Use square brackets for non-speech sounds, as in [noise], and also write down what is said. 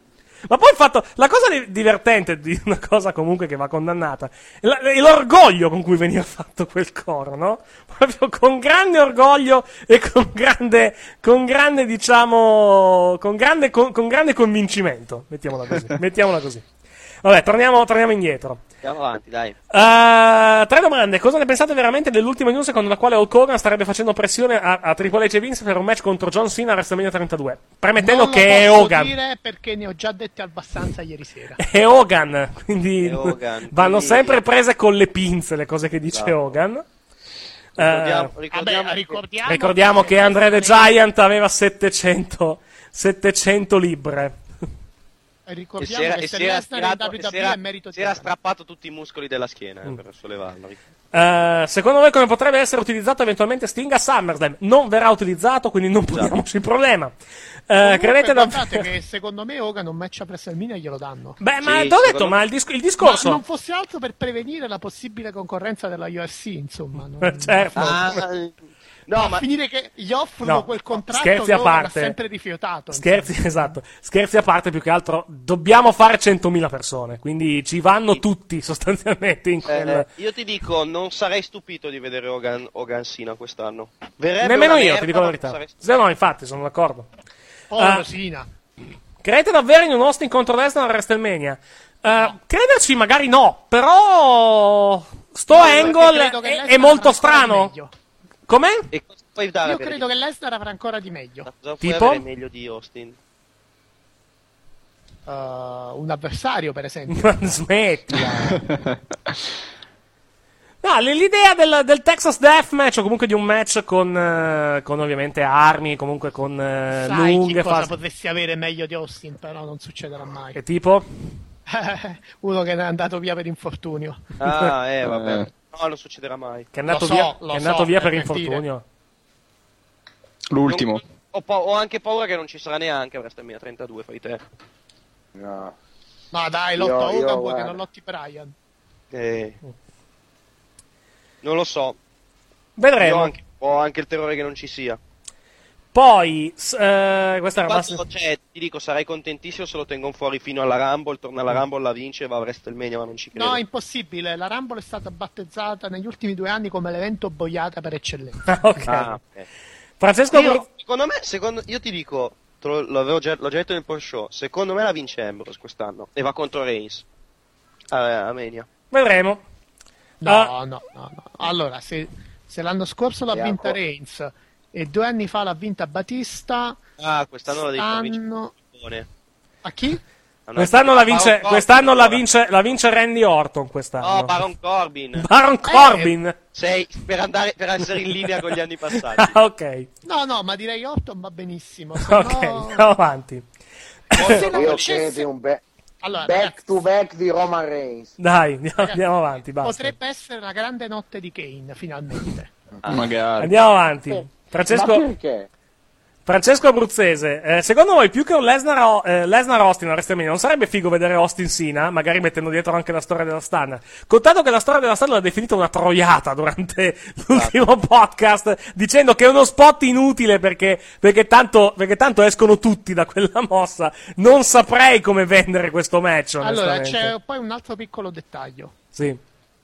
Ma poi il fatto, la cosa di- divertente di una cosa comunque che va condannata, è la- è l'orgoglio con cui veniva fatto quel coro, no? Proprio con grande orgoglio e con grande, con grande diciamo, con grande, con- con grande convincimento, mettiamola così, mettiamola così. Vabbè, torniamo- torniamo indietro. Andiamo avanti, dai. Eh, tre domande. Cosa ne pensate veramente dell'ultima news secondo la quale Hulk Hogan starebbe facendo pressione a, a Triple H e Vince per un match contro John Cena a WrestleMania 32? Premettendo Non che lo è posso Hogan. dire perché ne ho già dette abbastanza ieri sera. Eh, È Hogan, [laughs] quindi È Hogan, vanno quindi- Esatto. sempre prese con le pinze le cose che dice Hogan. Eh, Ricordiamo, ricordiamo Vabbè, ricordiamo, ricordiamo che Andre the Giant aveva 700, 700 libbre. E ricordiamo si era, che e se si era Lesnar è stirato- in e WWE si era- è merito si era di strappato tutti i muscoli della schiena eh, per sollevarlo. Eh, secondo me come potrebbe essere utilizzato eventualmente Sting a SummerSlam? Non verrà utilizzato, quindi non Esatto. poniamoci il problema. Eh, credete davvero? guardate che secondo me Hogan un match a WrestleMania glielo danno. Beh, ma Sì, t'ho detto, secondo ma me- il disc- il discorso- Ma non fosse altro per prevenire la possibile concorrenza della UFC, insomma. non- Certo. Ah, eh, no, ma finire che gli offrono No, quel contratto scherzi che a Hogan ha parte. sempre rifiutato. Scherzi, [laughs] esatto. Scherzi a parte, più che altro, dobbiamo fare 100.000 persone, quindi ci vanno tutti [laughs] sostanzialmente in quel... Eh, io ti dico, non sarei stupito di vedere Hogan, Hogan Sina quest'anno. Verrebbe Nemmeno una io, merda, ti dico la ma verità. sarei- Se no, infatti, sono d'accordo. Oh, Ah, Rosina. Credete davvero in un Austin contro Lesnar a WrestleMania? Eh, Crederci magari no, però sto perché angle credo che è, Lesnar è molto farà ancora strano. meglio. Com'è? Puoi dare Io per- credo che Lesnar avrà ancora di meglio. Cosa puoi Tipo? avere meglio di Austin? Uh, un avversario, per esempio. Ma smettila. No, l- l'idea del, del Texas Deathmatch o comunque di un match con, eh, con ovviamente armi, comunque con eh, Sai [laughs] che lunghe cosa fasi. potresti avere meglio di Austin, però non succederà mai. Che tipo? [laughs] Uno che è andato via per infortunio. Ah, eh, vabbè. No, non succederà mai. Che è Lo andato so, via, lo che è andato so, via per eh, per dire. infortunio. L'ultimo. Ho, pa- ho anche paura che non ci sarà neanche WrestleMania 32, fai te. No. Ma dai, Io- lotta io, Hogan, vuoi che guarda. non lotti Brian. Eh. Non lo so. Vedremo. Io Ho anche, ho anche il terrore che non ci sia. Poi, s- eh, questa era la Quando, cioè, ti dico, sarei contentissimo se lo tengono fuori fino alla Rumble, torna alla Rumble, la vince, va a WrestleMania, ma non ci credo. No, è impossibile. La Rumble è stata battezzata negli ultimi due anni come l'evento boiata per Ah, eccellenza. [laughs] ok. Ah, ok. Francesco, Io- Bru- secondo me, secondo- io ti dico, te lo- l'avevo già, l'ho già detto nel post show, secondo me la vince Ambrose quest'anno e va contro Reigns. Ah, a Mania. vedremo. No, Ah. no, no, no. Allora, se, se l'anno scorso l'ha E vinta ancora. Reigns e due anni fa l'ha vinta Batista, Ah, quest'anno la devi far vincere Stanno- Giappone. a chi? Ah, no, Quest'anno la vince, Baron Corbin, quest'anno la allora. vince, la vince Randy Orton quest'anno. No, Oh, Baron Corbin. Baron Eh. Corbin. Sei per, andare, per essere in linea con gli anni [laughs] passati. Ah, [laughs] ok. No, no, ma direi Orton va benissimo. se Ok, no- andiamo avanti. [laughs] se non Io facesse- credo in un be- Allora, back ragazzi, to back di Roman Reigns. Dai, andiamo, Ragazzi, andiamo avanti, basta. potrebbe essere una grande notte di Kane, finalmente. Magari. Andiamo avanti. Ma Francesco, eh, perché? Francesco Abruzzese, eh, secondo voi più che un Lesnar, eh, Lesnar Austin a WrestleMania non sarebbe figo vedere Austin Sina, magari mettendo dietro anche la storia della Stan? Contato che la storia della Stan l'ha definita una troiata durante Esatto. l'ultimo podcast, dicendo che è uno spot inutile perché, perché tanto, perché tanto escono tutti da quella mossa. Non saprei come vendere questo match, Allora, onestamente. c'è poi un altro piccolo dettaglio. Sì.